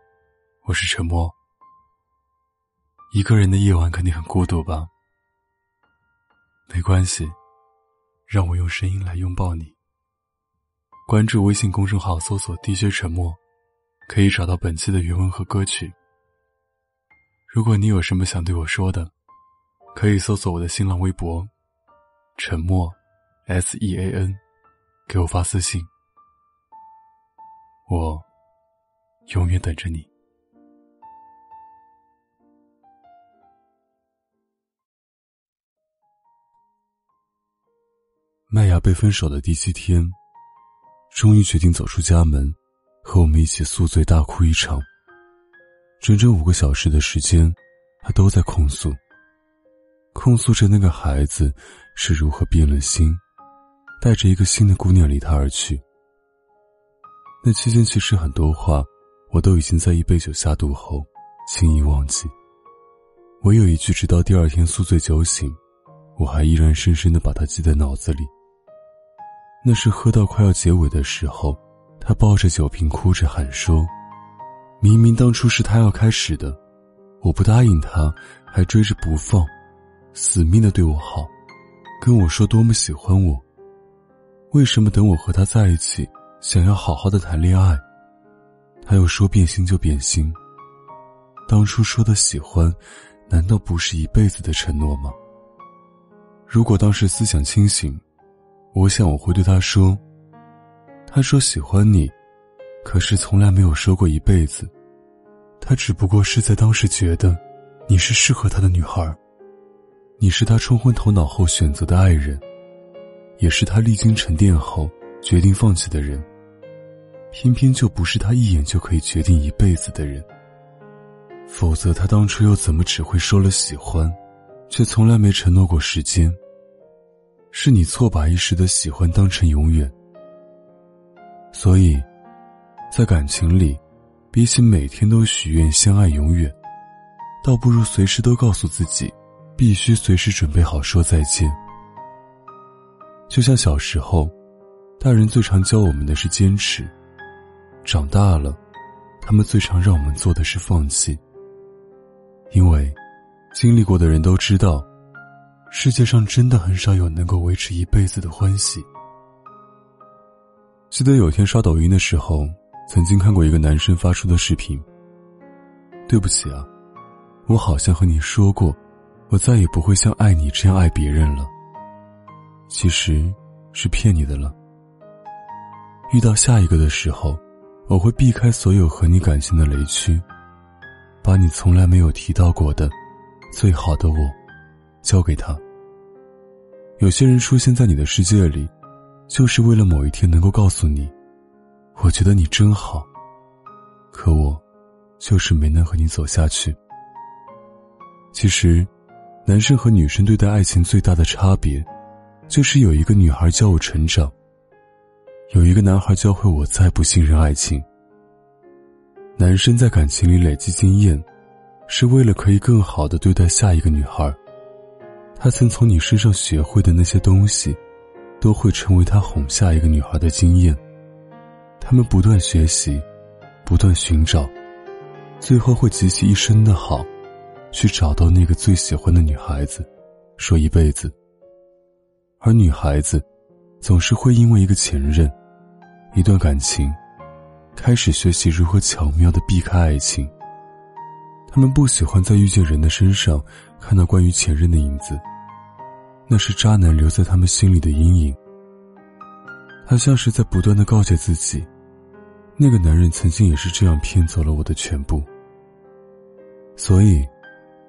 我是沉默。一个人的夜晚肯定很孤独吧？没关系，让我用声音来拥抱你。关注微信公众号，搜索 “DJ 沉默”，可以找到本期的原文和歌曲。如果你有什么想对我说的，可以搜索我的新浪微博“沉默 ”，S E A N，给我发私信。我。永远等着你。麦芽被分手的第七天，终于决定走出家门，和我们一起宿醉大哭一场。整整五个小时的时间，他都在控诉，控诉着那个孩子是如何变了心，带着一个新的姑娘离他而去。那期间，其实很多话。我都已经在一杯酒下肚后，轻易忘记。唯有一句，直到第二天宿醉酒醒，我还依然深深的把它记在脑子里。那是喝到快要结尾的时候，他抱着酒瓶哭着喊说：“明明当初是他要开始的，我不答应他，还追着不放，死命的对我好，跟我说多么喜欢我。为什么等我和他在一起，想要好好的谈恋爱？”他又说变心就变心。当初说的喜欢，难道不是一辈子的承诺吗？如果当时思想清醒，我想我会对他说：“他说喜欢你，可是从来没有说过一辈子。他只不过是在当时觉得，你是适合他的女孩，你是他冲昏头脑后选择的爱人，也是他历经沉淀后决定放弃的人。”偏偏就不是他一眼就可以决定一辈子的人。否则，他当初又怎么只会说了喜欢，却从来没承诺过时间？是你错把一时的喜欢当成永远。所以，在感情里，比起每天都许愿相爱永远，倒不如随时都告诉自己，必须随时准备好说再见。就像小时候，大人最常教我们的是坚持。长大了，他们最常让我们做的是放弃。因为，经历过的人都知道，世界上真的很少有能够维持一辈子的欢喜。记得有天刷抖音的时候，曾经看过一个男生发出的视频。对不起啊，我好像和你说过，我再也不会像爱你这样爱别人了。其实，是骗你的了。遇到下一个的时候。我会避开所有和你感情的雷区，把你从来没有提到过的最好的我交给他。有些人出现在你的世界里，就是为了某一天能够告诉你，我觉得你真好。可我就是没能和你走下去。其实，男生和女生对待爱情最大的差别，就是有一个女孩教我成长。有一个男孩教会我再不信任爱情。男生在感情里累积经验，是为了可以更好的对待下一个女孩。他曾从你身上学会的那些东西，都会成为他哄下一个女孩的经验。他们不断学习，不断寻找，最后会集齐一生的好，去找到那个最喜欢的女孩子，说一辈子。而女孩子，总是会因为一个前任。一段感情，开始学习如何巧妙的避开爱情。他们不喜欢在遇见人的身上看到关于前任的影子，那是渣男留在他们心里的阴影。他像是在不断的告诫自己，那个男人曾经也是这样骗走了我的全部。所以，